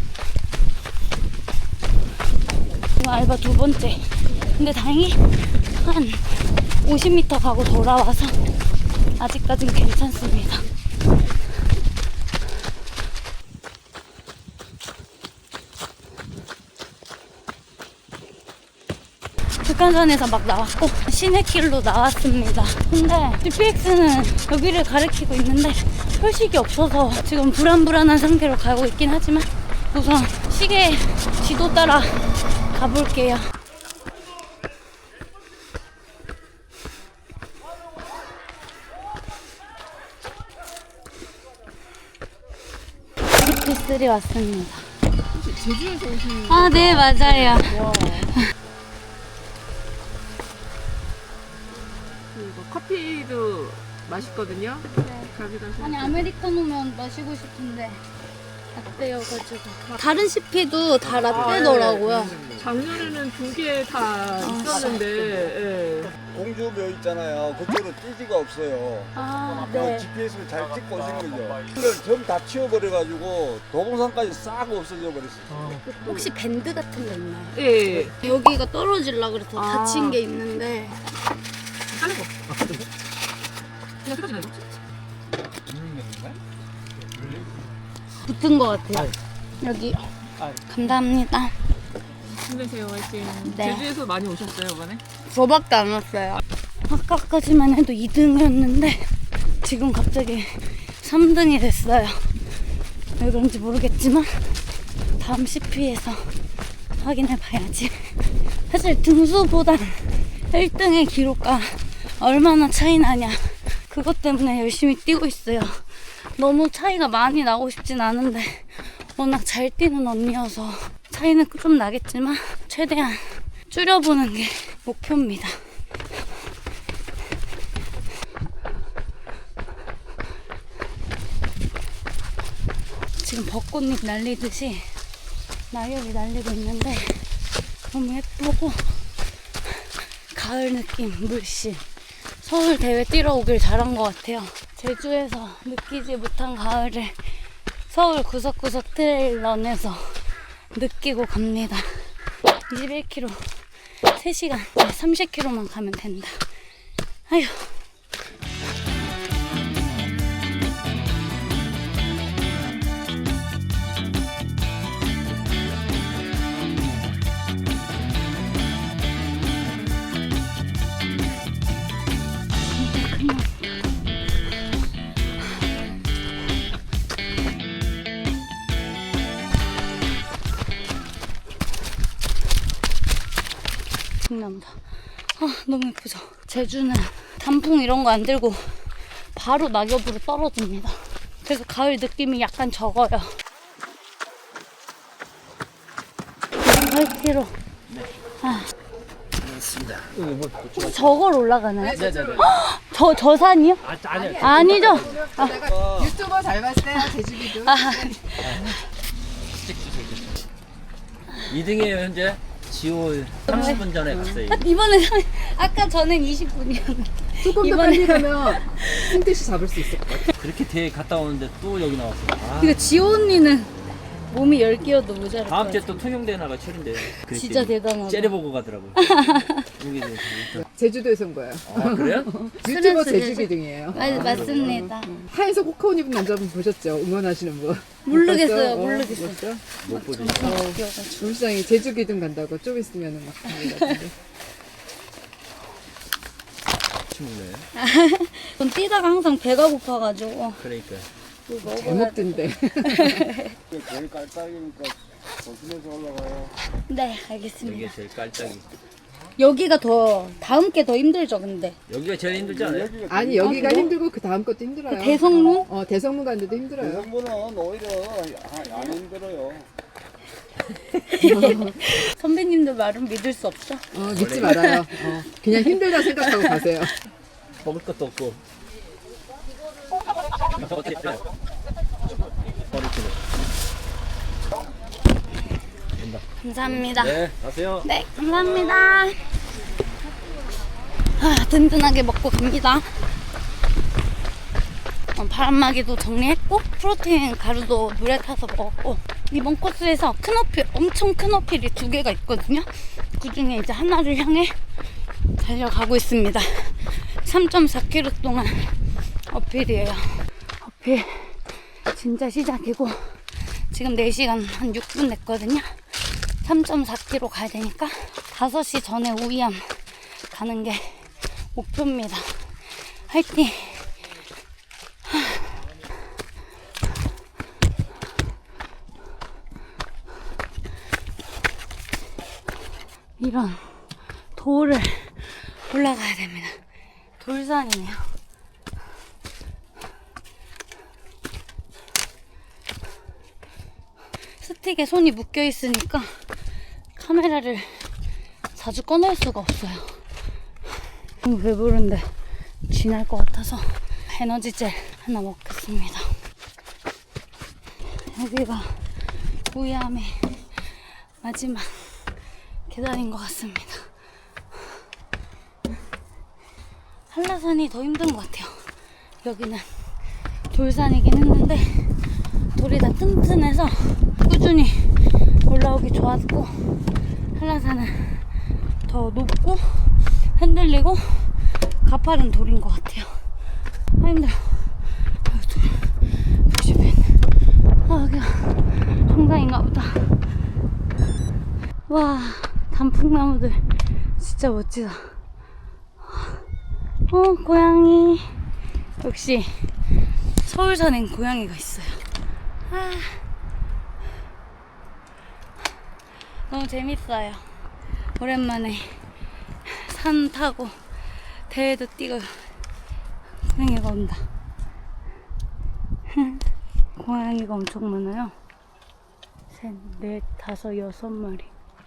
이거 알바 두 번째. 근데 다행히 한 50m 가고 돌아와서 아직까진 괜찮습니다. 북한산에서 막 나왔고 시내길로 나왔습니다. 근데 GPX는 여기를 가리키고 있는데 표식이 없어서 지금 불안불안한 상태로 가고 있긴 하지만 우선 시계 지도 따라 가볼게요. GP3 왔습니다. 제주에서 오신 아, 네, 맞아요. 이거 커피도 맛있거든요. 가져가세요. 아니 아메리카노면 마시고 싶은데 라떼여가지고 다른 CP도 다 라떼더라고요 작년에는 두 개 다 있었는데 예. 공주묘 있잖아요. 그쪽으로 띠지가 없어요. 아그 네. GPS를 잘 찍고 오신 거죠. 이걸 전부 다 치워버려가지고 도봉산까지 싹 없어져 버렸어요. 혹시 밴드 같은 거 있나요? 예. 여기가 떨어질라 그래서 아. 다친 게 있는데 거. 그냥 쓰러지나 이거? 붙은 것 같아요. 여기. 감사합니다. 힘내세요, 화이팅. 네. 제주에서 많이 오셨어요, 이번에? 저밖에 안 왔어요. 아까까지만 해도 2등이었는데 지금 갑자기 3등이 됐어요. 왜 그런지 모르겠지만 다음 CP에서 확인해 봐야지. 사실 등수보단 1등의 기록과 얼마나 차이 나냐 그것 때문에 열심히 뛰고 있어요 너무 차이가 많이 나고 싶진 않은데 워낙 잘 뛰는 언니여서 차이는 좀 나겠지만 최대한 줄여보는 게 목표입니다. 지금 벚꽃잎 날리듯이 낙엽이 날리고 있는데 너무 예쁘고 가을 느낌 물씬 서울 대회 뛰러 오길 잘한 것 같아요. 제주에서 느끼지 못한 가을을 서울 구석구석 트레일런에서 느끼고 갑니다. 21km, 3시간, 30km만 가면 된다. 아휴. 너무 예쁘죠? 제주는 단풍 이런 거 안 들고 바로 낙엽으로 떨어집니다. 그래서 가을 느낌이 약간 적어요. 8km. 아. 혹시 저걸 올라가나요? 네 네 네. 저, 저 산이요? 아니죠? 유튜버 잘 봤어요, 제주기도. 아, 2등이에요 현재 지호 30분 전에 갔어요 이번에 아까 전엔 20분이었는데 조금 더 이번에- 빨리 가면 승태씨 잡을 수 있을 것 같아. 그렇게 대회 갔다 오는데 또 여기 나왔어 아, 이거 지호 언니는 몸이 10개여도 모자랄 것 다음 주에. 또 통영대회 나가 철인데 그랬더니 진짜 대단하다. 째려보고 가더라고요 여기 이제 제주도에서 온 거예요. 아 그래요? 유튜버 스트레스 제주기 등이에요. 맞, 맞습니다. 하에서 코카온 입은 남자분 보셨죠? 응원하시는 분. 모르겠어요, 모르겠어요. 못 보지 울상이 제주기 등 간다고 좀 있으면 막 갑니다. 근데. 친구네 전 뛰다가 항상 배가 고파가지고 그러니까 잘 먹던데. 제일 깔딱이니까 조심해서 올라가요. 네, 알겠습니다. 여기가 제일 깔짝이 여기가 더 다음 게 더 힘들죠, 근데. 여기가 제일 힘들지 않아요? 아니 여기가 그래요? 힘들고 그 다음 것도 힘들어요. 대성문? 어 대성문 가는데도 힘들어요. 대성분은 오히려 아- 안 힘들어요. 선배님들 말은 믿을 수 없죠? 어 믿지 말아요. 어, 그냥 힘들다 생각하고 가세요. 먹을 것도 없고 감사합니다. 네, 네 가세요 감사합니다. 아, 든든하게 먹고 갑니다. 어, 바람막이도 정리했고 프로테인 가루도 물에 타서 먹었고 이번 코스에서 큰 어필 엄청 큰 어필이 두 개가 있거든요. 그 중에 이제 하나를 향해 달려가고 있습니다. 3.4km 동안 어필이에요. 어필 진짜 시작이고 지금 4시간 한 6분 냈거든요. 3.4km 가야 되니까 5시 전에 우이암 가는 게 목표입니다. 화이팅! 이런 돌을 올라가야 됩니다. 돌산이네요. 스틱에 손이 묶여 있으니까 카메라를 자주 꺼낼 수가 없어요. 너무 배부른데 쥐날 것 같아서 에너지 젤 하나 먹겠습니다. 여기가 우야함의 마지막 계단인 것 같습니다. 한라산이 더 힘든 것 같아요. 여기는 돌산이긴 했는데 돌이 다 튼튼해서 꾸준히 올라오기 좋았고 한라산은 더 높고 흔들리고 가파른 돌인 것 같아요. 아 힘들어. 아, 돌 60분. 아 여기가 정상인가 보다. 와 단풍나무들 진짜 멋지다. 어 고양이 역시 서울산엔 고양이가 있어요. 아. 너무 재밌어요. 오랜만에 산 타고 대회도 뛰고 고양이가 온다. 고양이가 엄청 많아요. 셋, 넷, 다섯, 여섯 마리.